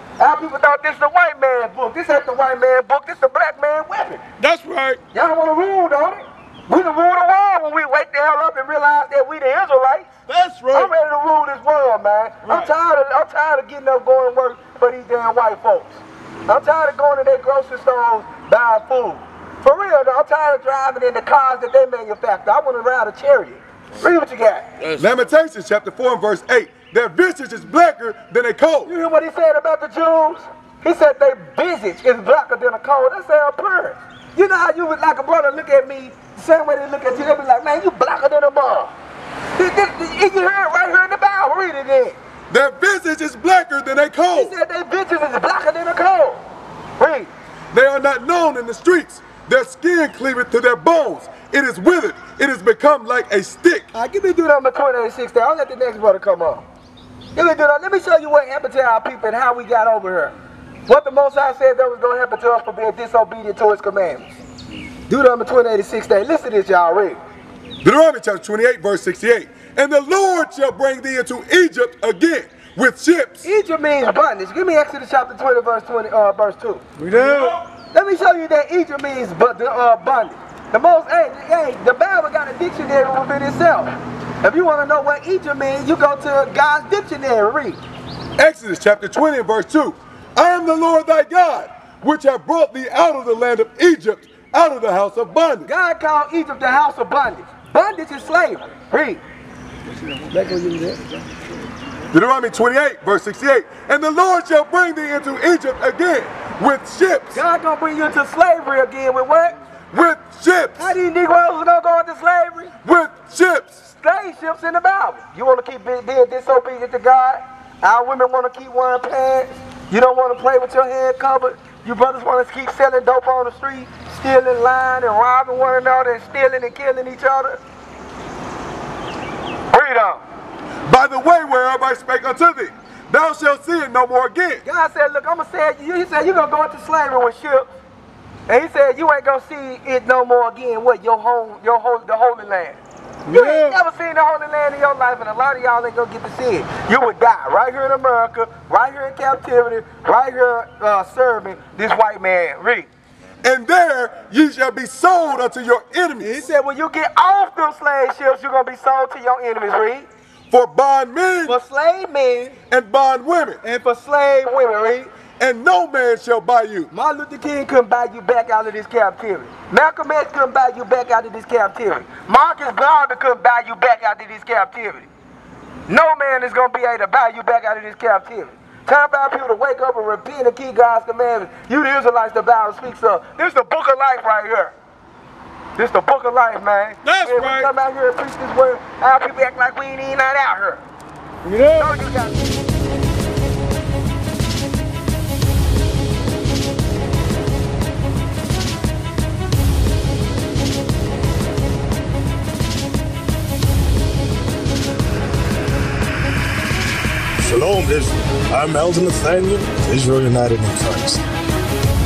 Our people thought this is the white man's book. This ain't the white man's book. This is the black man's weapon. That's right. Y'all want to rule, don't it? We can rule the world when we wake the hell up and realize that we the Israelites. That's right. I'm ready to rule this world, man. I'm tired of I'm tired of getting up going to work for these damn white folks. I'm tired of going to their grocery stores buying food. For real, though, I'm tired of driving in the cars that they manufacture. I want to ride a chariot. Read what you got. Lamentations chapter 4 and verse 8. Their visage is blacker than a coal. You hear what he said about the Jews? He said their visage is blacker than a coal. That's their appearance. You know how you would like a brother look at me the same way they look at you, they'll be like, man, you blacker than a mug. This, this, this, you hear it right here in the Bible. Read it then. Their visage is blacker than a He coal. said they bitches is blacker than a coal. Read. They are not known in the streets. Their skin cleaveth to their bones. It is withered. It has become like a stick. All right, give me Deuteronomy 28 there. I'll let the next brother come on. Give me Deuteronomy. Let me show you what happened to our people and how we got over here. What the Most High said that was going to happen to us for being disobedient to his commandments. Deuteronomy 28 there. Listen to this, y'all. Read. Deuteronomy chapter 28, verse 68. And the Lord shall bring thee into Egypt again with ships. Egypt means bondage. Give me Exodus chapter 20, verse 20, uh, verse 2. We do. Let me show you that Egypt means but uh, bondage. The most, hey, hey, the Bible got a dictionary within itself. If you want to know what Egypt means, you go to God's dictionary. Read. Exodus chapter 20 verse 2. I am the Lord thy God, which have brought thee out of the land of Egypt, out of the house of bondage. God called Egypt the house of bondage. Bondage is slavery. Read. Back on you there. Deuteronomy 28, verse 68. And the Lord shall bring thee into Egypt again with ships. God gonna bring you into slavery again with what? With ships. How these Negroes gonna go into slavery? With ships. Slave ships in the Bible. You want to keep being, disobedient to God? Our women want to keep wearing pants. You don't want to play with your head covered. You brothers want to keep selling dope on the street, stealing, lying, and robbing one another, and stealing and killing each other. Read on. By the way whereof I spake unto thee, thou shalt see it no more again. God said, look, I'm going to say, you. he said, you're going to go into slavery with ships. And he said, you ain't going to see it no more again. What? Your home, your whole, the Holy Land. You ain't Yeah. never seen the Holy Land in your life, and a lot of y'all ain't gonna get to see it. You would die right here in America, right here in captivity, right here uh, serving this white man. Read. And there ye shall be sold unto your enemies. He said, when you get off them slave ships, you're gonna be sold to your enemies. Read. for bondmen For slave men and bondwomen, and for slave women. Read. And no man shall buy you. Martin Luther King couldn't buy you back out of this captivity. Malcolm X couldn't buy you back out of this captivity. Marcus Garvey couldn't buy you back out of this captivity. No man is going to be able to buy you back out of this captivity. Time for our people to wake up and repent and keep God's commandments. You the Israelites the Bible speaks of. This is the book of life right here. This is the book of life, man. That's When right. We come out here and preach this word. Our people act like we ain't even not out here. We No, do. you got Shalom, Israel. I'm Elder Nathaniel, Israel United in Christ.